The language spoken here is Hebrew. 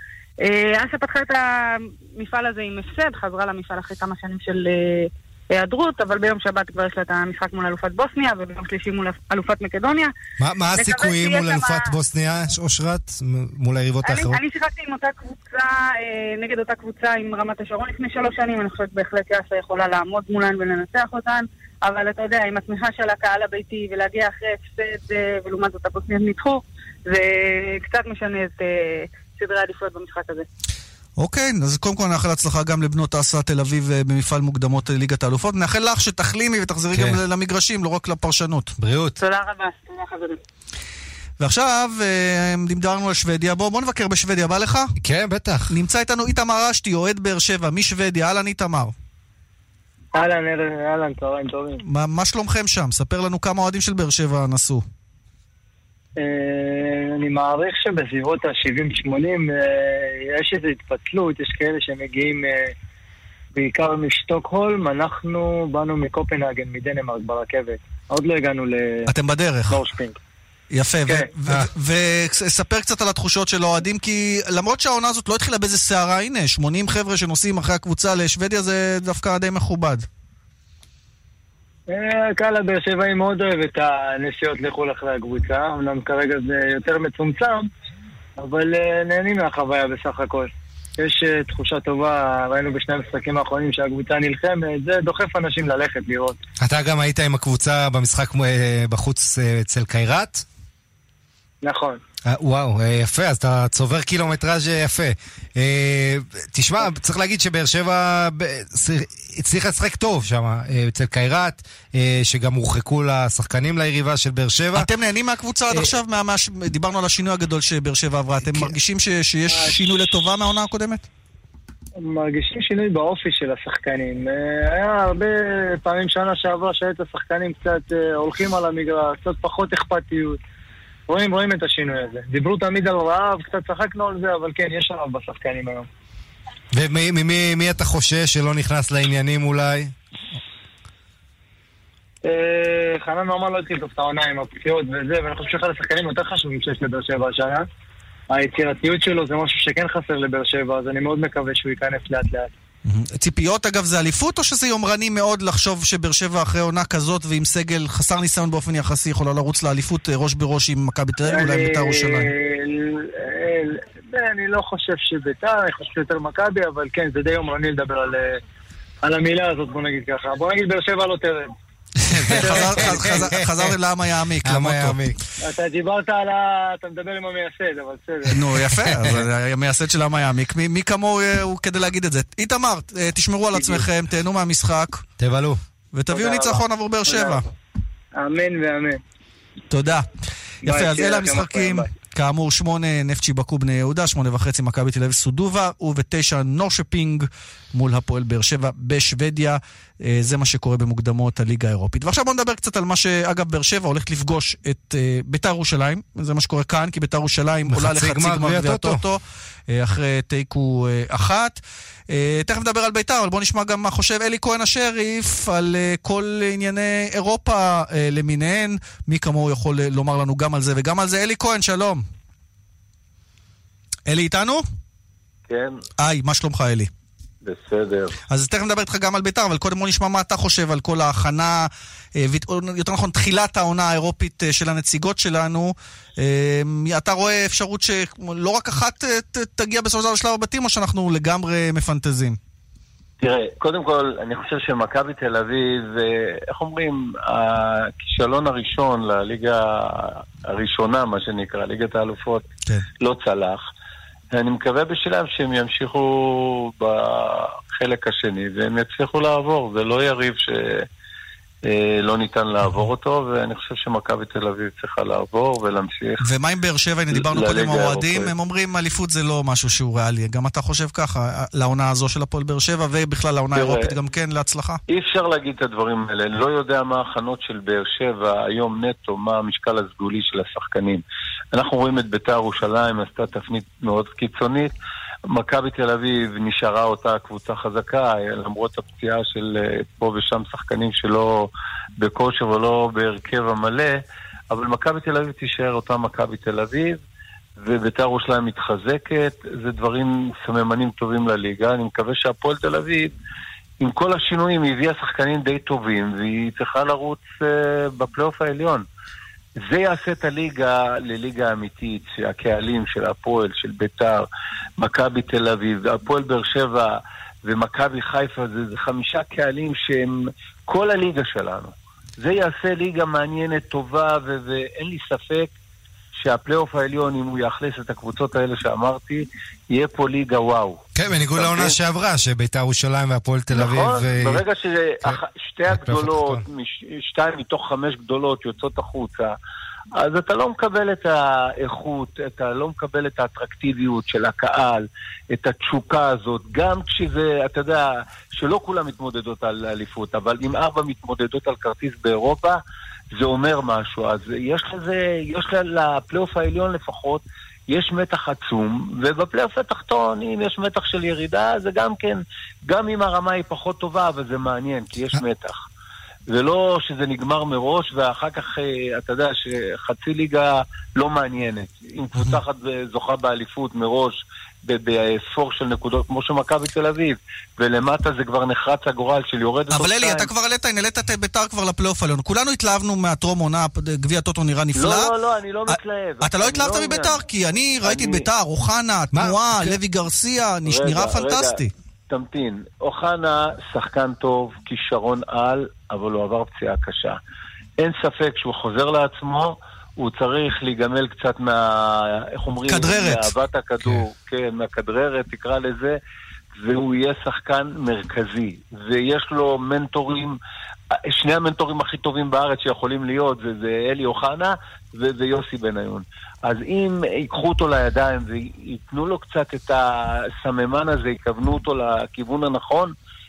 אסה uh, פתחה את המפעל הזה עם הפסד, חזרה למפעל אחרי כמה שנים של היעדרות, אבל ביום שבת כבר יש לה את המשחק מול אלופת בוסניה, וביום שלישי מול אלופת מקדוניה. מה, מה הסיכויים מול אלופת בוסניה, אושרת? מול היריבות האחרות? אני שיחקתי עם אותה קבוצה, אה, נגד אותה קבוצה עם רמת השרון לפני שלוש שנים, אני חושבת בהחלט יאסה יכולה לעמוד מולן ולנצח אותן, אבל אתה יודע, עם התמיכה של הקהל הביתי ולהגיע אחרי הפסד, אה, ולעומת זאת הבוסניות נדחו, זה קצת משנה את אה, סדרי העדיפויות במשחק הזה. אוקיי, אז קודם כל נאחל הצלחה גם לבנות אסה תל אביב אה, במפעל מוקדמות אה, ליגת האלופות. נאחל לך שתחלימי ותחזרי כן. גם למגרשים, לא רק לפרשנות. בריאות. תודה רבה, תודה חברים. ועכשיו, אה, דיברנו על שוודיה. בואו בוא נבקר בשוודיה, בא לך? כן, בטח. נמצא איתנו איתמר אשתי, אוהד באר שבע, משוודיה. אהלן איתמר. אהלן, אהלן, צהריים טובים. מה, מה שלומכם שם? ספר לנו כמה אוהדים של באר שבע נסעו. אה, אני מעריך שבסביבות ה-70-80 אה, יש איזו התפצלות, יש כאלה שמגיעים אה, בעיקר משטוקהולם, אנחנו באנו מקופנהגן, מדנמרק, ברכבת. עוד לא הגענו ל... אתם בדרך. לורשפינק. יפה, כן. וספר קצת על התחושות של האוהדים, כי למרות שהעונה הזאת לא התחילה באיזה סערה, הנה, 80 חבר'ה שנוסעים אחרי הקבוצה לשוודיה זה דווקא די מכובד. אה, קהל הבאר שבעי מאוד אוהב את הנסיעות לחו"ל אחרי הקבוצה, אמנם כרגע זה יותר מצומצם, אבל אה, נהנים מהחוויה בסך הכל. יש אה, תחושה טובה, ראינו בשני המשחקים האחרונים שהקבוצה נלחמת, זה דוחף אנשים ללכת לראות. אתה גם היית עם הקבוצה במשחק בחוץ אצל קיירת? נכון. אה, וואו, אה, יפה, אז אתה צובר קילומטראז' יפה. אה, תשמע, צריך להגיד שבאר שבע הצליחה לשחק טוב שם, אצל קיירת, שגם הורחקו לשחקנים ליריבה של באר שבע. אתם נהנים מהקבוצה עד עכשיו? דיברנו על השינוי הגדול שבאר שבע עברה. אתם כן. מרגישים שיש שינוי לטובה מהעונה הקודמת? מרגישים שינוי באופי של השחקנים. היה הרבה פעמים שנה שעברה שהיית השחקנים קצת הולכים על המגרש, קצת פחות אכפתיות. רואים, רואים את השינוי הזה. דיברו תמיד על רעב, קצת צחקנו על זה, אבל כן, יש רעב בשחקנים היום. וממי אתה חושש שלא נכנס לעניינים אולי? אה, חנן נורמן לא התחיל טוב את העונה עם הפציעות וזה, ואני חושב שאחד השחקנים יותר חשובים שיש לבאר שבע השנה. היצירתיות שלו זה משהו שכן חסר לבאר שבע, אז אני מאוד מקווה שהוא ייכנס לאט לאט. ציפיות אגב זה אליפות, או שזה יומרני מאוד לחשוב שבאר שבע אחרי עונה כזאת ועם סגל חסר ניסיון באופן יחסי יכולה לרוץ לאליפות אה, ראש בראש עם מכבי תל אביב, אולי עם בית"ר ירושלים? אה, אני לא חושב שבית"ר, אני חושב שיותר מכבי, אבל כן, זה די יומרני לדבר על אה, המילה הזאת, בוא נגיד ככה. בוא נגיד באר שבע לא תרד. חזרתי לעם היעמיק, למוטו. אתה דיברת על ה... אתה מדבר עם המייסד, אבל בסדר. נו, יפה, אז המייסד של העם היעמיק. מי כמוהו אה, הוא כדי להגיד את זה? איתמר, אה, תשמרו על עצמכם, תהנו מהמשחק. תבלו. ותביאו ניצחון עבור באר שבע. אמן ואמן. תודה. יפה, אז אלה המשחקים. כאמור, שמונה נפצ'י בקו בני יהודה, שמונה וחצי מכבי תל אביב סודובה, ובתשע נורשפינג מול הפועל באר שבע בשוודיה. אה, זה מה שקורה במוקדמות הליגה האירופית. ועכשיו בואו נדבר קצת על מה שאגב באר שבע הולכת לפגוש את אה, ביתר ירושלים. זה מה שקורה כאן, כי ביתר ירושלים עולה לחצי גמר גביע הטוטו. אה, אחרי תיקו אחת. תכף נדבר על ביתר, אבל בואו נשמע גם מה חושב אלי כהן השריף על כל ענייני אירופה למיניהן. מי כמוהו יכול לומר לנו גם על זה וגם על זה. אלי כהן, שלום. אלי איתנו? כן. היי, מה שלומך אלי? בסדר. אז תכף נדבר איתך גם על ביתר, אבל קודם בוא נשמע מה אתה חושב על כל ההכנה, אה, יותר נכון, תחילת העונה האירופית אה, של הנציגות שלנו. אה, אתה רואה אפשרות שלא רק אחת תגיע בסופו של דבר לשלב הבתים, או שאנחנו לגמרי מפנטזים? תראה, קודם כל, אני חושב שמכבי תל אביב, איך אומרים, הכישלון הראשון לליגה הראשונה, מה שנקרא, ליגת האלופות, כן. לא צלח. אני מקווה בשלב שהם ימשיכו החלק השני, והם יצליחו לעבור. זה לא יריב ש... אה, לא ניתן לעבור אותו, ואני חושב שמכבי תל אביב צריכה לעבור ולהמשיך. ומה עם באר שבע? הנה דיברנו קודם עם האוהדים, הם אומרים אליפות זה לא משהו שהוא ריאלי. גם אתה חושב ככה, לעונה הזו של הפועל באר שבע, ובכלל לעונה האירופית גם כן, להצלחה? אי אפשר להגיד את הדברים האלה. אני לא יודע מה ההכנות של באר שבע היום נטו, מה המשקל הסגולי של השחקנים. אנחנו רואים את בית"ר ירושלים, עשתה תפנית מאוד קיצונית. מכבי תל אביב נשארה אותה קבוצה חזקה, למרות הפציעה של אה, פה ושם שחקנים שלא בכושר ולא בהרכב המלא, אבל מכבי תל אביב תישאר אותה מכבי תל אביב, ובית"ר ירושלים מתחזקת, זה דברים, סממנים טובים לליגה. אני מקווה שהפועל תל אביב, עם כל השינויים, הביאה שחקנים די טובים, והיא צריכה לרוץ uh, בפלייאוף העליון. זה יעשה את הליגה לליגה אמיתית, שהקהלים של הפועל, של ביתר, מכבי תל אביב, הפועל באר שבע ומכבי חיפה, זה, זה חמישה קהלים שהם כל הליגה שלנו. זה יעשה ליגה מעניינת, טובה, ואין לי ספק שהפלייאוף העליון, אם הוא יאכלס את הקבוצות האלה שאמרתי, יהיה פה ליגה וואו. כן, בניגוד לעונה כן. שעברה, שביתר ירושלים והפועל תל אביב... נכון, ו... ברגע ששתי כן. הגדולות, שתיים מתוך חמש גדולות יוצאות החוצה, אז אתה לא מקבל את האיכות, אתה לא מקבל את האטרקטיביות של הקהל, את התשוקה הזאת, גם כשזה, אתה יודע, שלא כולם מתמודדות על אליפות, אבל אם ארבע מתמודדות על כרטיס באירופה, זה אומר משהו. אז יש לזה, יש לפלייאוף העליון לפחות, יש מתח עצום, ובפלייאוף התחתון, אם יש מתח של ירידה, זה גם כן, גם אם הרמה היא פחות טובה, אבל זה מעניין, כי יש מתח. זה לא שזה נגמר מראש, ואחר כך, אה, אתה יודע, שחצי ליגה לא מעניינת. אם קבוצה אחת זוכה באליפות מראש, בספור של נקודות, כמו שמכבי תל אביב, ולמטה זה כבר נחרץ הגורל של יורד אבל אלי, אתה כבר העלית, העלית את ביתר כבר לפלייאוף העליון. כולנו התלהבנו מהטרום עונה, גביע טוטו נראה נפלא. לא, לא, לא, אני לא מתלהב. אתה לא התלהבת לא מביתר? כי אני ראיתי את ביתר, אוחנה, תנועה, אוקיי. לוי גרסיה, נראה פנטסטי. תמתין. אוחנה, שחקן טוב, כישרון על, אבל הוא עבר פציעה קשה. אין ספק שהוא חוזר לעצמו, הוא צריך להיגמל קצת מה... איך אומרים? כדררת. מאהבת הכדור, כן, כן מהכדררת, תקרא לזה, והוא יהיה שחקן מרכזי. ויש לו מנטורים, שני המנטורים הכי טובים בארץ שיכולים להיות, זה, זה אלי אוחנה ויוסי בניון. אז אם ייקחו אותו לידיים וייתנו לו קצת את הסממן הזה, יכוונו אותו לכיוון הנכון,